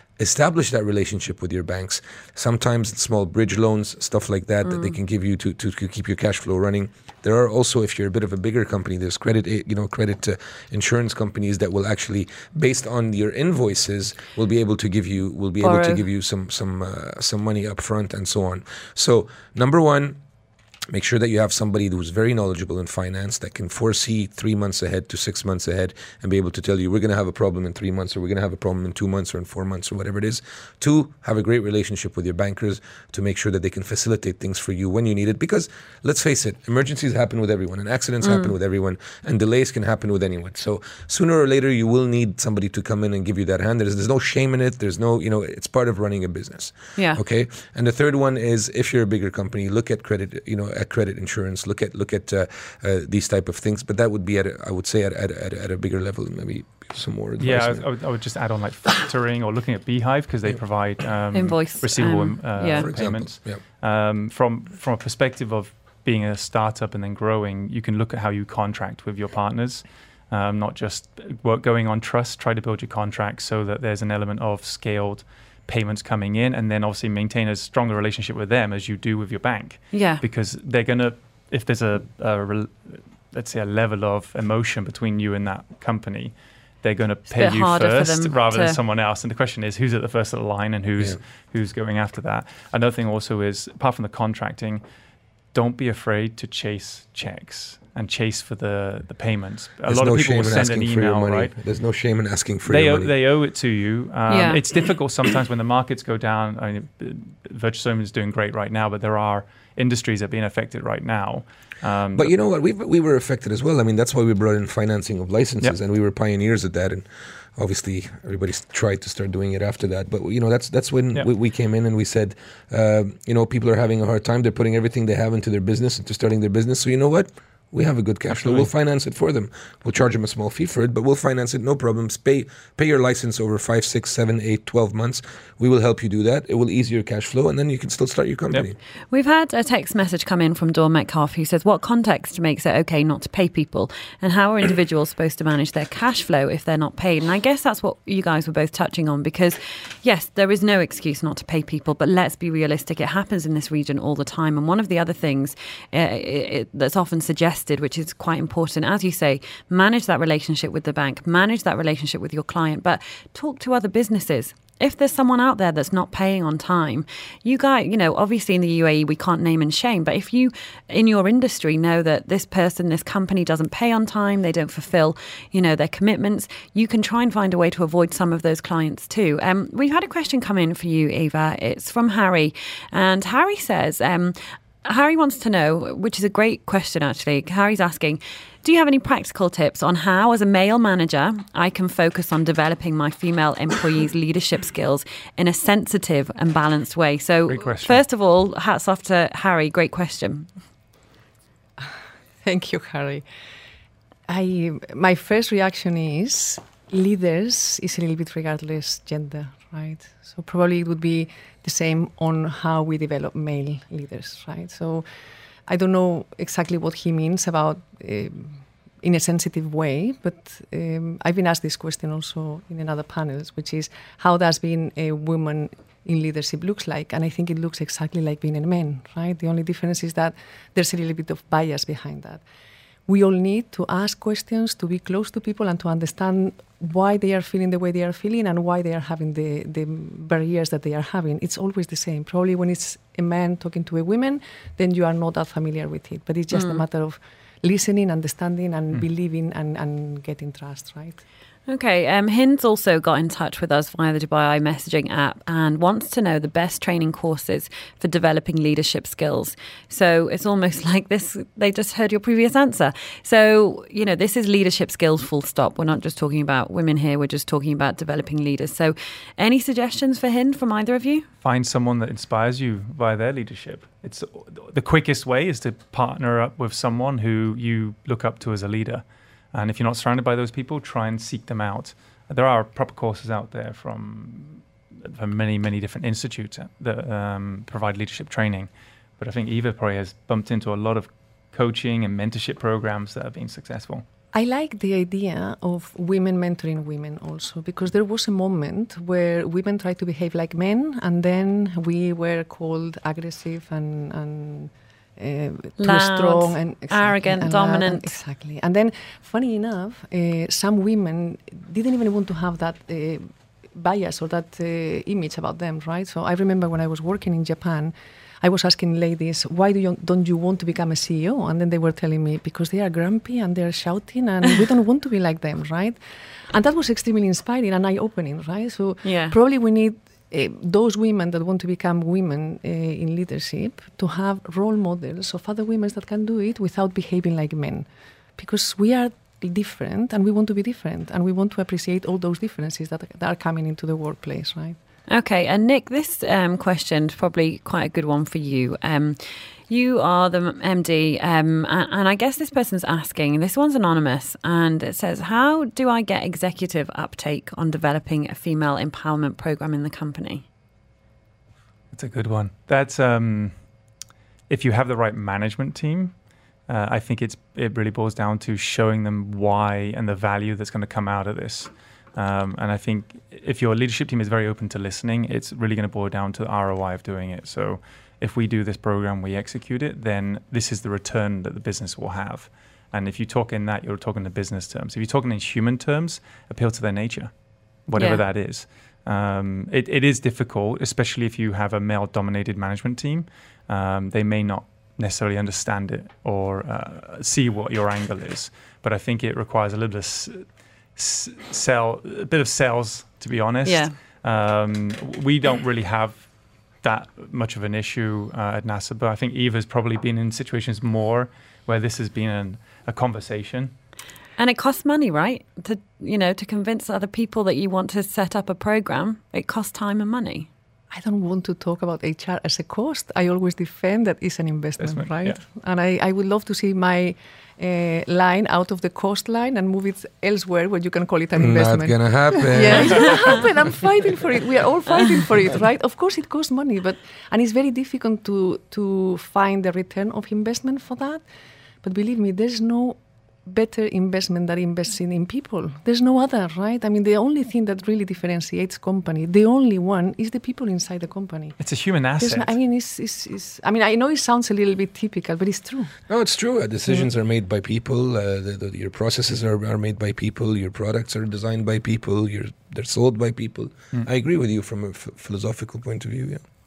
establish that relationship with your banks. Sometimes small bridge loans, stuff like that, mm. that they mm. can give you to, to, to, keep your cash flow running. There are also, if you're a bit of a bigger company, there's credit, eh, you know, credit uh, insurance companies that will actually, based on your invoices, will be able to give you, will be Borrow. able to give you some some uh, some money up front and so on. So number one, Make sure that you have somebody who's very knowledgeable in finance that can foresee three months ahead to six months ahead and be able to tell you we're going to have a problem in three months or we're going to have a problem in two months or in four months or whatever it is. Two, have a great relationship with your bankers to make sure that they can facilitate things for you when you need it. Because let's face it, emergencies happen with everyone and accidents mm. happen with everyone and delays can happen with anyone. So sooner or later, you will need somebody to come in and give you that hand. There's, there's no shame in it. There's no, you know, it's part of running a business. Yeah. Okay. And the third one is if you're a bigger company, look at credit, you know, at credit insurance, look at look at uh, uh, these type of things. But that would be at a, I would say at, at, at, at a bigger level, maybe some more. Advice yeah, I, I, would, I, would, just add on like factoring or looking at Beehive because they yeah. provide um, invoice receivable um, uh, yeah. payments. Yeah. Um, from from a perspective of being a startup and then growing, you can look at how you contract with your partners. Um, not just work going on trust. Try to build your contracts so that there's an element of scaled payments coming in, and then obviously maintain a stronger relationship with them as you do with your bank. Yeah. Because they're gonna, if there's a, a let's say a level of emotion between you and that company, they're going to pay you first rather than someone else. And the question is, who's at the first of the line and who's yeah. who's going after that? Another thing also is, apart from the contracting, don't be afraid to chase checks and chase for the, the payments. A There's lot no of people will send an email, right? There's no shame in asking for they your owe, money. They owe it to you. Um, yeah. It's difficult sometimes when the markets go down. I mean, Virtuzone is doing great right now, but there are industries that are being affected right now. Um, but, but, you know what? We we were affected as well. I mean, that's why we brought in financing of licenses, yep. and we were pioneers at that. And obviously, everybody tried to start doing it after that. But you know, that's that's when yep. we, we, came in and we said, uh, you know, people are having a hard time. They're putting everything they have into their business, into starting their business. So you know what? We have a good cash flow. We'll finance it for them. We'll charge them a small fee for it, but we'll finance it, no problems. Pay pay your license over five, six, seven, eight, twelve months. We will help you do that. It will ease your cash flow, and then you can still start your company. Yep. We've had a text message come in from Dawn Metcalf who says, "What context makes it okay not to pay people, and how are individuals supposed to manage their cash flow if they're not paid?" And I guess that's what you guys were both touching on because, yes, there is no excuse not to pay people, but let's be realistic. It happens in this region all the time, and one of the other things uh, it, it, that's often suggested, which is quite important, as you say, manage that relationship with the bank, manage that relationship with your client, but talk to other businesses if there's someone out there that's not paying on time, you guys, you know, obviously in the UAE we can't name and shame, but if you in your industry know that this person, this company doesn't pay on time, they don't fulfill, you know, their commitments, you can try and find a way to avoid some of those clients too. Um, we've had a question come in for you, Eva. It's from Harry, and Harry says, um, Harry wants to know, which is a great question actually. Harry's asking, do you have any practical tips on how, as a male manager, I can focus on developing my female employees' leadership skills in a sensitive and balanced way? So, first of all, hats off to Harry. Great question. Thank you, Harry. I my first reaction is leaders is a little bit regardless gender, right? So probably it would be the same on how we develop male leaders, right? So I don't know exactly what he means about uh, in a sensitive way, but um, I've been asked this question also in another panels, which is how does being a woman in leadership looks like, and I think it looks exactly like being a man, right? The only difference is that there's a little bit of bias behind that. We all need to ask questions, to be close to people, and to understand why they are feeling the way they are feeling and why they are having the, the barriers that they are having. It's always the same. Probably when it's a man talking to a woman, then you are not that familiar with it. But it's just a mm. matter of listening, understanding, and mm. believing and, and getting trust, right? Okay, um, Hind's also got in touch with us via the Dubai messaging app and wants to know the best training courses for developing leadership skills. So it's almost like this, they just heard your previous answer. So, you know, this is leadership skills full stop. We're not just talking about women here, we're just talking about developing leaders. So, any suggestions for Hind from either of you? Find someone that inspires you via their leadership. It's the quickest way is to partner up with someone who you look up to as a leader. And if you're not surrounded by those people, try and seek them out. There are proper courses out there from, from many, many different institutes that um, provide leadership training. But I think Eva probably has bumped into a lot of coaching and mentorship programs that have been successful. I like the idea of women mentoring women also because there was a moment where women tried to behave like men and then we were called aggressive and, and uh, too strong and arrogant, and loud and- dominant. exactly. And then, funny enough, uh, some women didn't even want to have that uh, bias or that uh, image about them, right? So I remember when I was working in Japan, I was asking ladies, why do you, don't you want to become a CEO? And then they were telling me, because they are grumpy and they're shouting and we don't want to be like them, right? And that was extremely inspiring and eye-opening, right? So Yeah. probably we need uh, those women that want to become women uh, in leadership to have role models of other women that can do it without behaving like men. Because we are different and we want to be different and we want to appreciate all those differences that, that are coming into the workplace, right? Okay, and Nick, this um, question is probably quite a good one for you. Um, you are the MD, um, and I guess this person's asking, this one's anonymous, and it says, How do I get executive uptake on developing a female empowerment program in the company? That's a good one. That's um, if you have the right management team. Uh, I think it's it really boils down to showing them why and the value that's going to come out of this. Um, and I think if your leadership team is very open to listening, it's really going to boil down to the ROI of doing it. So if we do this program, we execute it, then this is the return that the business will have. And if you talk in that, you're talking in business terms. If you're talking in human terms, appeal to their nature, whatever Yeah. that is. Um, it, it is difficult, especially if you have a male dominated management team. Um, they may not necessarily understand it or uh, see what your angle is. But I think it requires a little bit of sell, a bit of sales, to be honest. Yeah. Um, we don't really have that much of an issue uh, at Naseba, but I think Eva's probably been in situations more where this has been an, a conversation. And it costs money, right? To you know, to convince other people that you want to set up a program, it costs time and money. I don't want to talk about HR as a cost. I always defend that it's an investment, Investment, right? yeah. And I, I would love to see my uh, line out of the cost line and move it elsewhere where you can call it an Not investment. gonna happen. yeah, it's gonna happen. I'm fighting for it. We are all fighting for it, right? Of course, it costs money, but and it's very difficult to to find the return of investment for that. But believe me, there's no better investment than investing in people. There's no other, right? I mean, the only thing that really differentiates company, the only one, is the people inside the company. It's a human asset. no- I mean, it's, it's, it's, I mean, I know it sounds a little bit typical, but it's true. No, it's true. Uh, decisions are made by people. Uh, the, the, your processes are, are made by people. Your products are designed by people. Your, they're sold by people. I agree with you from a f- philosophical point of view. Yeah,